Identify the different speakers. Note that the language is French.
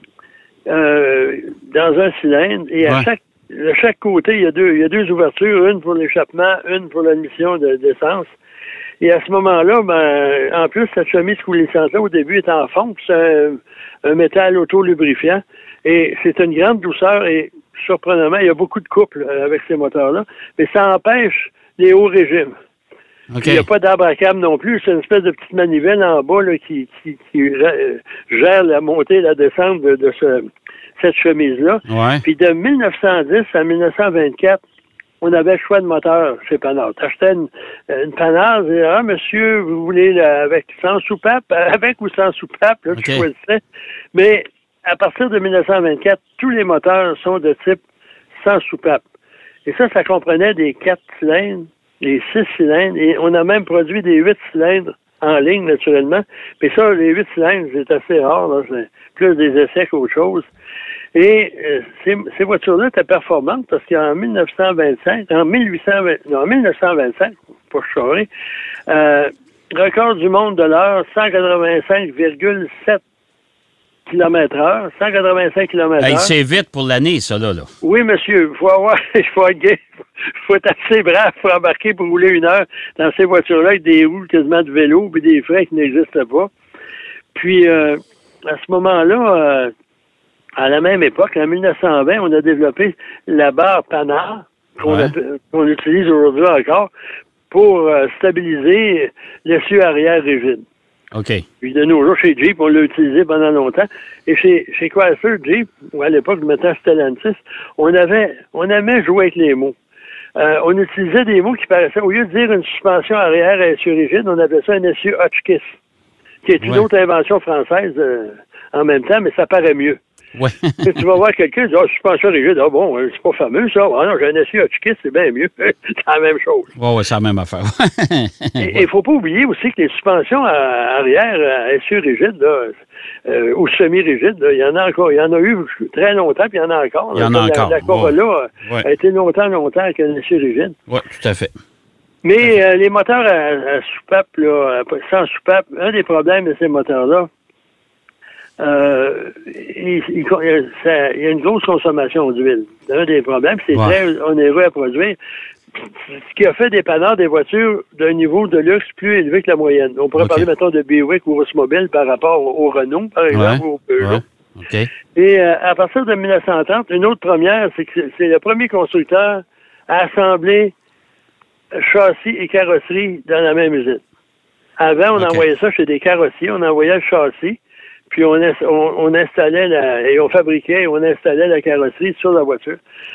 Speaker 1: euh, dans un cylindre et à
Speaker 2: Ouais.
Speaker 1: chaque de chaque côté, il y, a deux, il y a deux ouvertures, une pour l'échappement, une pour l'admission de- d'essence. Et à ce moment-là, ben, en plus, cette chemise coulissante-là, au début, est en fonte. C'est un, un métal auto-lubrifiant. Et c'est une grande douceur et, surprenamment, il y a beaucoup de couples euh, avec ces moteurs-là. Mais ça empêche les hauts régimes. Il n'y a pas d'arbre à câble non plus. C'est une espèce de petite manivelle en bas là, qui, qui, qui euh, gère la montée et la descente de, de ce- cette chemise-là.
Speaker 2: Ouais.
Speaker 1: Puis de 1910 à 1924, on avait le choix de moteur chez Panard. T'achetais une, une Panard, tu disais, ah, monsieur, vous voulez avec sans soupape, avec ou sans soupape, là, tu choisissais. Mais à partir de 1924, tous les moteurs sont de type sans soupape. Et ça, ça comprenait des quatre cylindres les six cylindres, et on a même produit des huit cylindres en ligne, naturellement. Mais ça, les huit cylindres, c'est assez rare, là, c'est plus des essais qu'autre chose. Et euh, ces, voitures-là étaient performantes parce qu'en 1925, en 1820, non, en 1925, pas charrer, euh, record du monde de l'heure, 185,7 km heure, 185 km
Speaker 2: Hey,
Speaker 1: heure.
Speaker 2: c'est vite pour l'année, ça, là. là.
Speaker 1: Oui, monsieur, il faut avoir, il faut être gay. faut être assez brave pour embarquer pour rouler une heure dans ces voitures-là avec des roues quasiment de vélo puis des freins qui n'existent pas. Puis, euh, à ce moment-là, euh, à la même époque, en 1920, on a développé la barre Panard qu'on
Speaker 2: Ouais.
Speaker 1: appelle- qu'on utilise aujourd'hui encore pour euh, stabiliser l'essieu arrière rigide.
Speaker 2: OK.
Speaker 1: Puis de nos jours, chez Jeep, on l'a utilisé pendant longtemps. Et chez, chez Chrysler Jeep, ou à l'époque, maintenant Stellantis, on avait, on aimait jouer avec les mots. Euh, on utilisait des mots qui paraissaient, au lieu de dire une suspension arrière à essieu rigide, on appelait ça un essieu Hotchkiss, qui est une
Speaker 2: Ouais.
Speaker 1: autre invention française euh, en même temps, mais ça paraît mieux.
Speaker 2: Ouais.
Speaker 1: Tu vas voir quelqu'un, tu dis, ah, suspension rigide, ah bon, euh, c'est pas fameux ça. Ah non, j'ai un essieu Hotchkiss, c'est bien mieux. c'est la même chose.
Speaker 2: ouais, ouais, c'est la même affaire.
Speaker 1: Et il faut pas oublier aussi que les suspensions à- arrière à essieu rigide, là, euh, ou semi-rigide, il y en a encore, il y en a eu très longtemps, puis il y en a encore.
Speaker 2: Il y en a
Speaker 1: La-
Speaker 2: encore,
Speaker 1: La, Corolla
Speaker 2: Ouais.
Speaker 1: euh, a été longtemps, longtemps avec un essieu rigide.
Speaker 2: oui, tout à fait.
Speaker 1: Mais euh, les moteurs à, à soupape, là, à- sans soupape, un des problèmes de ces moteurs-là, euh, il, il- ça- il y a une grosse consommation d'huile. C'est un des problèmes. C'est
Speaker 2: Ouais.
Speaker 1: très onéreux à produire. Ce qui a fait dépanneur des voitures d'un niveau de luxe plus élevé que la moyenne. On pourrait parler, maintenant de Buick ou Oldsmobile par rapport au, au Renault, par exemple,
Speaker 2: Ouais.
Speaker 1: ou au Peugeot.
Speaker 2: Ouais. OK.
Speaker 1: Et euh, à partir de 1930, une autre première, c'est que c'est- le premier constructeur à assembler châssis et carrosserie dans la même usine. Avant, on envoyait ça chez des carrossiers, on envoyait le châssis, puis on, on, on installait la, et on fabriquait et on installait la carrosserie sur la voiture.